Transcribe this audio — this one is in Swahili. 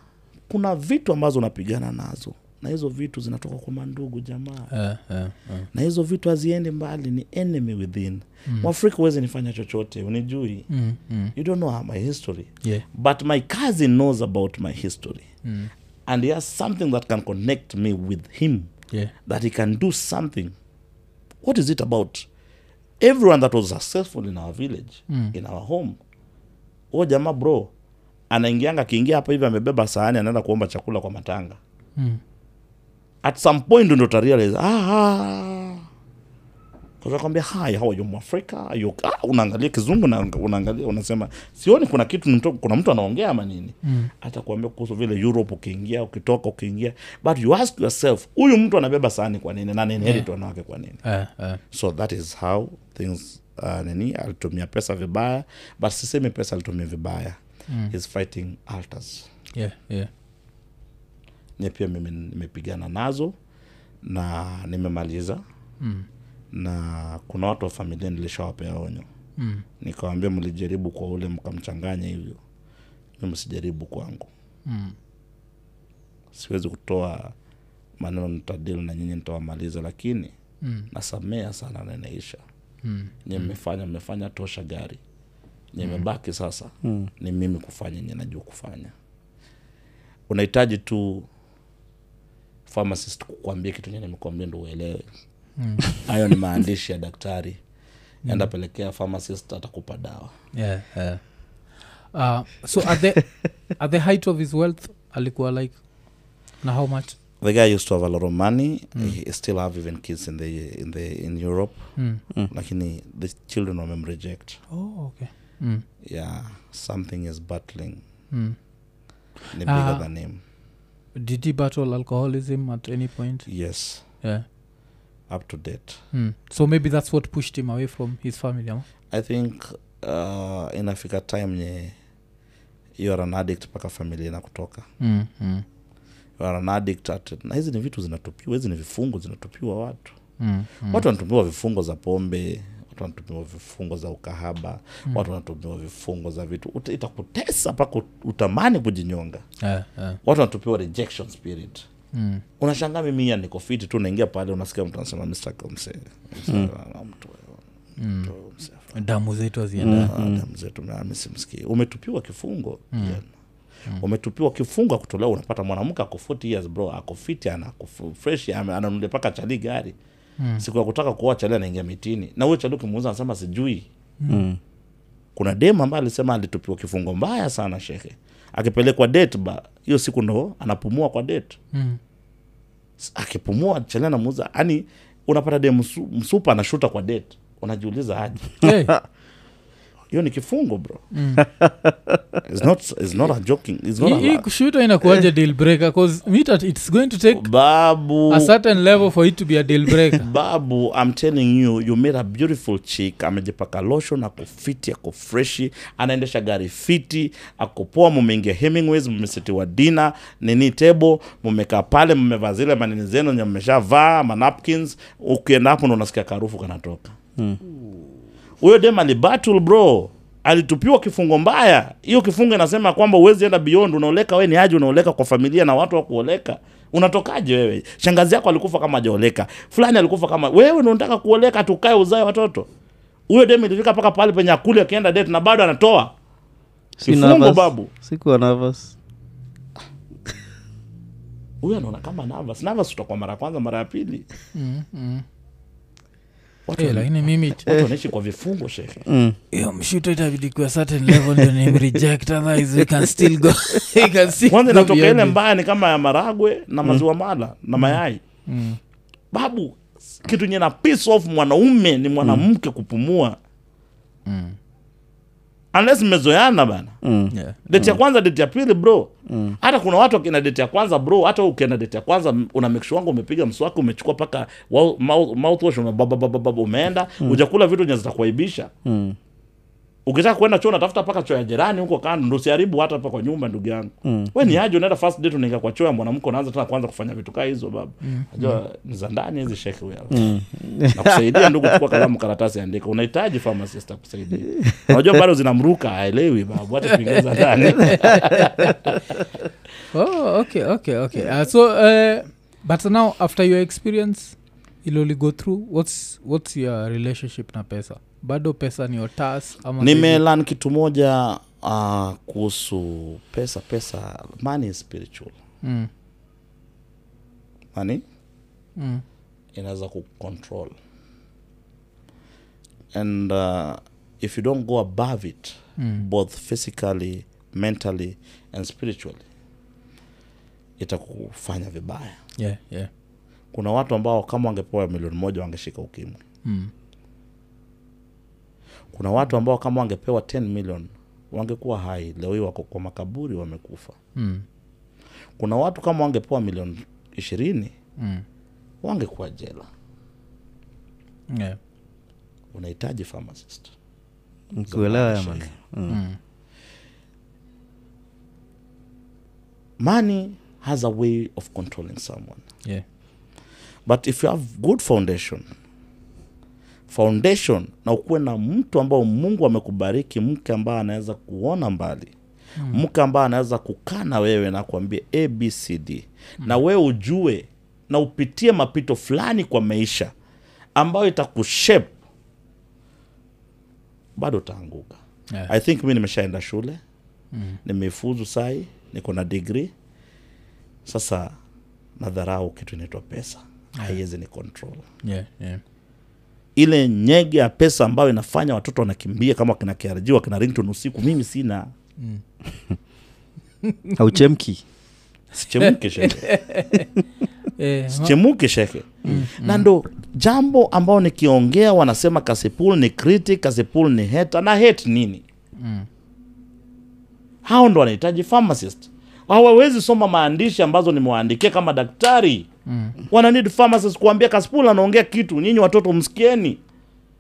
kuna vitu ambazo unapigana nazo na hizo vitu zinatoka kwa mandugu jamaa Yeah, yeah, yeah. na hizo vitu haziendi mbali ni enemy within mwafrika huwezi nifanya chochote unijui Mm, mm. you don't know my history Yeah. but my cousin knows about my history Mm. and he has something that can connect me with him Yeah. that he can do something what is it about everyone that was successful in our village Mm. in our home huo jamaa bro anaingianga akiingia hapa hivi amebeba sahani anaenda kuomba chakula kwa matanga Mm. at some point ndo utarealize ah kakwambia haya hawa yo mwafrika yo ah, unaangalia kizungu na unaangalia unasema sioni kuna kitu ni mtu- kuna mtu anaongea ama nini Mm. atakuambia kuhusu vile europe ukiingia ukitoka ukiingia but you ask yourself huyu mtu anabeba sahani kwa nini na ninheriti wanawake kwa nini Yeah, yeah. so that is how things uh, nini alitumia pesa vibaya but sisemi pesa alitumia vibaya Mm. is fighting alters Yeah, yeah. ni pia mimi nimepigana nazo na nimemaliza Mm. na kuna watu wa familia nilishawapea onyo Mm. nikawambia mlijaribu kwa ule mkamchanganya hivyo mi msijaribu kwangu Mm. siwezi kutoa maneno nitadili na nyinyi nitawamaliza lakini Mm. nasamea sana na inaisha Mm. nye mmefanya mmefanya tosha gari nye mebaki sasa Mm. ni mimi kufanya nye najua kufanya unahitaji tu pharmacist kukwambia kitu nye nimekuambia ndo uelewe Mm. hayo ni maandishi ya daktari enda pelekea pharmacist atakupa dawa Yeah, yeah. Uh, so at the, at the height of his wealth alikuwa like na how much the guy used to have a lot of money he still have even kids in the in the in europe mm. lakini the children wamemreject oh, okay. mm. yeah something is battling Mm. ni bigger Ah. than him did he battle alcoholism at any point yes yeah. up to date mm. so maybe that's what pushed him away from his family ama? i think uh, inafika time nye you are an addict mpaka familia inakutoka Mm. Mm. you are an addict at, na hizi ni vitu zinatupiwa hizi ni vifungo zinatupiwa watu Mm. Mm. watu wanatumiwa vifungo za pombe watu wanatumiwa vifungo za ukahaba Mm. watu wanatumiwa vifungo za vitu Uta- itakutesa mpaka ut- utamani kujinyonga Yeah, yeah. watu wanatupiwa rejection spirit Mm. unashangaa mimi ya niko fiti tu naingia pale unasikia mtu anasema mr mse "Ah, Mm. damu zetu hazienda "Ah, msimsikii umetupiwa kifungo Mm. kijana. umetupiwa kifungo akutolewa unapata mwanamke ako 40 years bro ako fiti anako f- fresh ame- ananunulia paka chali gari Mm. siku ya kutaka kuoa chali anaingia mitini na huyo chali ukimuuza anasema sijui Mm. kuna dem ambaye alisema alitupiwa kifungo mbaya sana shehe akipelekwa det ba hiyo siku ndo anapumua kwa det mm. S- akipumua chelea namuuza yani Yaani, unapata de msu, msupa anashuta kwa det unajiuliza aje hey. hiyo ni kifungo bro it's not, it's not a joking it's not a Hmm. hii la- kushuta inakuaja Eh. deal breaker cause mita its going to take babu a certain level for it to be a deal breaker babu i'm telling you you made a beautiful chick amejipaka lotion ako fiti ako freshi anaendesha gari fiti ako poa mumeingia hemingways mmesetiwa dina nini tebo mmekaa pale mmevaa zile manini zenu nye mmeshavaa manapkins ukienda hapo ndo unasikia karufu kanatoka huyo dem alibatul bro alitupiwa kifungo mbaya hiyo kifungo inasema kwamba uwezi enda beyond unaoleka we ni aje unaoleka kwa familia na watu wa kuoleka unatokaje wewe shangazi yako alikufa kama ajaoleka fulani alikufa kama wewe unataka kuoleka tukae uzae watoto huyo dem ilifika mpaka pale penye akuli akienda det na bado anatoa Si Kifungo, nervous. babu. sikuwa nervous huyo anaona kama navas navas utakuwa mara ya kwanza mara ya pili mm, mm. watu Hey, wana- Eh, lakini mimi watu wanaishi kwa vifungo shehe mm. yo mshuta itabidi kuwa certain level ndio ni reject otherwise we can still go we can still kwanza go inatoka beyond ile it. mbaya ni kama ya maragwe na maziwa mala na mayai Mm. babu kitu nye na piss off mwanaume ni mwanamke kupumua Mm. unless mmezoeana bana Mm. Yeah. deti ya kwanza deti ya pili bro hata kuna watu wakina deti ya kwanza bro hata ukienda deti ya kwanza m- una make sure wangu umepiga mswaki umechukua paka wa- mouth- mouthwash umebababababa umeenda ujakula vitu nye zitakuaibisha Mm. ukitaka kwenda choo unatafuta paka choo ya jirani huko kando ndo usiharibu hata hapa kwa nyumba ndugu yangu Mm. we ni aje unaenda first date unaingia kwa choo ya mwanamke unaanza tena kwanza kufanya vitu kaa hizo baba najua ni za ndani hizi shekhe huyo nakusaidia ndugu chukua kalamu karatasi andika unahitaji pharmacist akusaidia unajua bado zinamruka aelewi babu hata kuingiza ndani oh, okay, okay, okay. Uh, so uh, but now after your experience iloli go through what's, what's your relationship na pesa bado pesa ni otas ama nimelan kitu moja uh, kuhusu pesa pesa money is spiritual Yaani, mm, money mm, inaweza kucontrol and uh, if you don't go above it mm, both physically mentally and spiritually itakufanya vibaya yeah, yeah. kuna watu ambao kama wangepewa milioni moja wangeshika ukimwi Mm, kuna watu ambao kama wangepewa 10 million wangekuwa hai leo hii wako kwa makaburi wamekufa mm, kuna watu kama wangepewa milioni ishirini mm, wangekuwa jela yeah, unahitaji pharmacist mkuelewa ya Za maneno. mm, money has a way of controlling someone yeah, but if you have good foundation foundation na ukuwe na mtu ambao mungu amekubariki mke ambaye anaweza kuona mbali mm, mke ambaye anaweza kukaa na wewe na kuambia abcd na wewe ujue na upitie mapito fulani kwa maisha ambayo itakushape bado utaanguka yeah. i think mi nimeshaenda shule Mm. nimefuzu sai niko na digri sasa nadharau kitu inaitwa pesa haiwezi ni control yeah, yeah. ile nyege ya pesa ambayo inafanya watoto wanakimbia kama wakina KRG wakina rington usiku mimi sina Mm. hauchemki sichemuke sheke Eh, ma- sichemuke sheke Mm. na ndo jambo ambao nikiongea wanasema kasipul ni critic kasipul ni heta na hate nini mm, hao ndo wanahitaji pharmacist hawawezi soma maandishi ambazo nimewaandikia kama daktari mm, wana need pharmacist kuambia kaspul anaongea kitu nyinyi watoto msikieni